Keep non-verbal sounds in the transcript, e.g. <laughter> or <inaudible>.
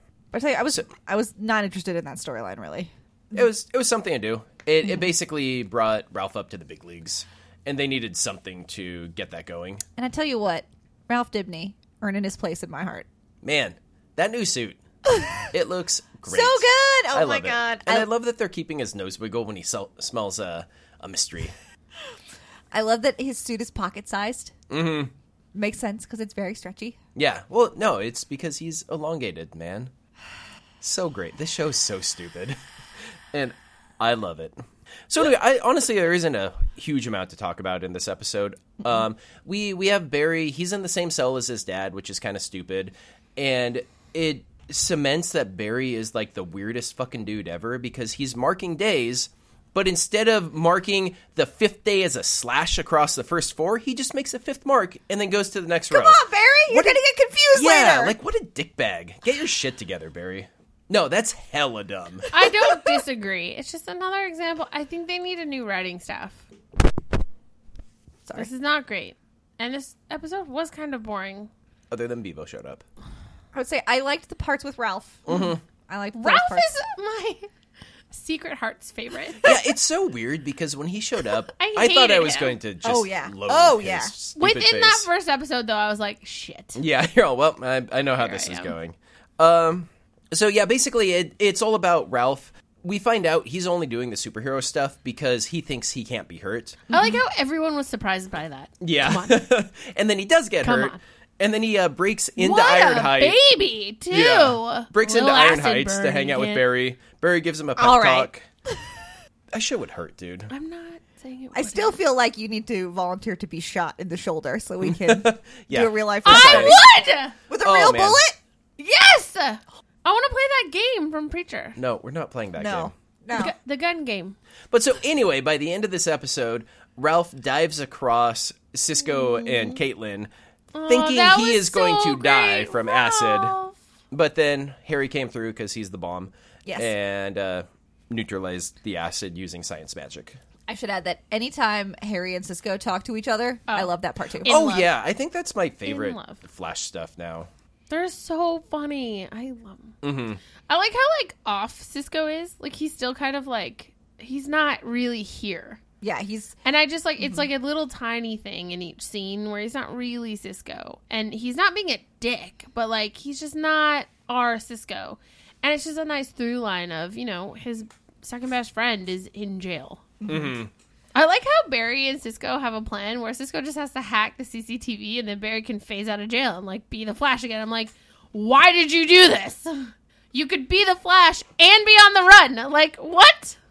but I tell you, I was I was not interested in that storyline really. it was it was something to do. It Mm-hmm. it basically brought Ralph up to the big leagues, and they needed something to get that going. And I tell you what, Ralph Dibney earning his place in my heart. Man, that new <laughs> suit, it looks great, So good! Oh I my love it. God. and I, I- love that they're keeping his nose wiggle when he sel- smells a a mystery. I love that his suit is pocket sized. Mm-hmm. Makes sense because it's very stretchy. Yeah, well, no, it's because he's elongated, man. So great. This show's so stupid, <laughs> and I love it. So anyway, I, honestly, there isn't a huge amount to talk about in this episode. Um, we we have Barry. He's in the same cell as his dad, which is kind of stupid, and it cements that Barry is like the weirdest fucking dude ever because he's marking days. But instead of marking the fifth day as a slash across the first four, he just makes a fifth mark and then goes to the next row. Come on, Ah, Barry! You're What gonna did- get confused yeah, later. like what a dickbag. Get your shit together, Barry. No, that's hella dumb. <laughs> I don't disagree. It's just another example. I think they need a new writing staff. Sorry. This is not great. And this episode was kind of boring. Other than Bevo showed up. I would say I liked the parts with Ralph. Mm-hmm. I liked those Ralph parts. is my <laughs> secret <laughs> heart's favorite. Yeah, it's so weird because when he showed up, <laughs> I I, thought I hated was him. going to just Oh, yeah. loathe Oh, his yeah. stupid Within that face. first episode, though, I was like, shit. Yeah, <laughs> you're all, well, I, I know how this I is am. going. Um, so yeah, basically, it, it's all about Ralph. We find out he's only doing the superhero stuff because he thinks he can't be hurt. I like how everyone was surprised by that. Yeah, <laughs> and then he does get Come hurt, on. and then he uh, breaks into what Iron a Height. baby, too. Yeah. Breaks Little into Iron acid Heights to burn hang out with kid. Barry. Barry gives him a pep All right. talk. that shit would hurt, dude. I'm not saying it. I wouldn't. still feel like you need to volunteer to be shot in the shoulder so we <laughs> can Yeah. Uh, do a real life Pathetic. I would. with a Oh, real man. bullet. Yes. I want to play that game from Preacher. No, we're not playing that No, no. Gu- The gun game. But so anyway, by the end of this episode, Ralph dives across Cisco and Caitlin, thinking Mm-hmm. Oh, that he was is going so to die great, from acid. Ralph. But then Harry came through because he's the bomb. Yes. And uh, neutralized the acid using science magic. I should add that anytime Harry and Cisco talk to each other, I love that part too. In oh love. yeah, I think that's my favorite love. Flash stuff now. They're so funny. I love them. Mm-hmm. I like how like off Cisco is. Like he's still kind of like he's not really here. yeah, he's And I just like it's like a little tiny thing in each scene where he's not really Cisco. And he's not being a dick, but like he's just not our Cisco. And it's just a nice through line of, you know, his second best friend is in jail. I like how Barry and Cisco have a plan where Cisco just has to hack the CCTV and then Barry can phase out of jail and like be the Flash again. I'm like, why did you do this? You could be the Flash and be on the run. Like what?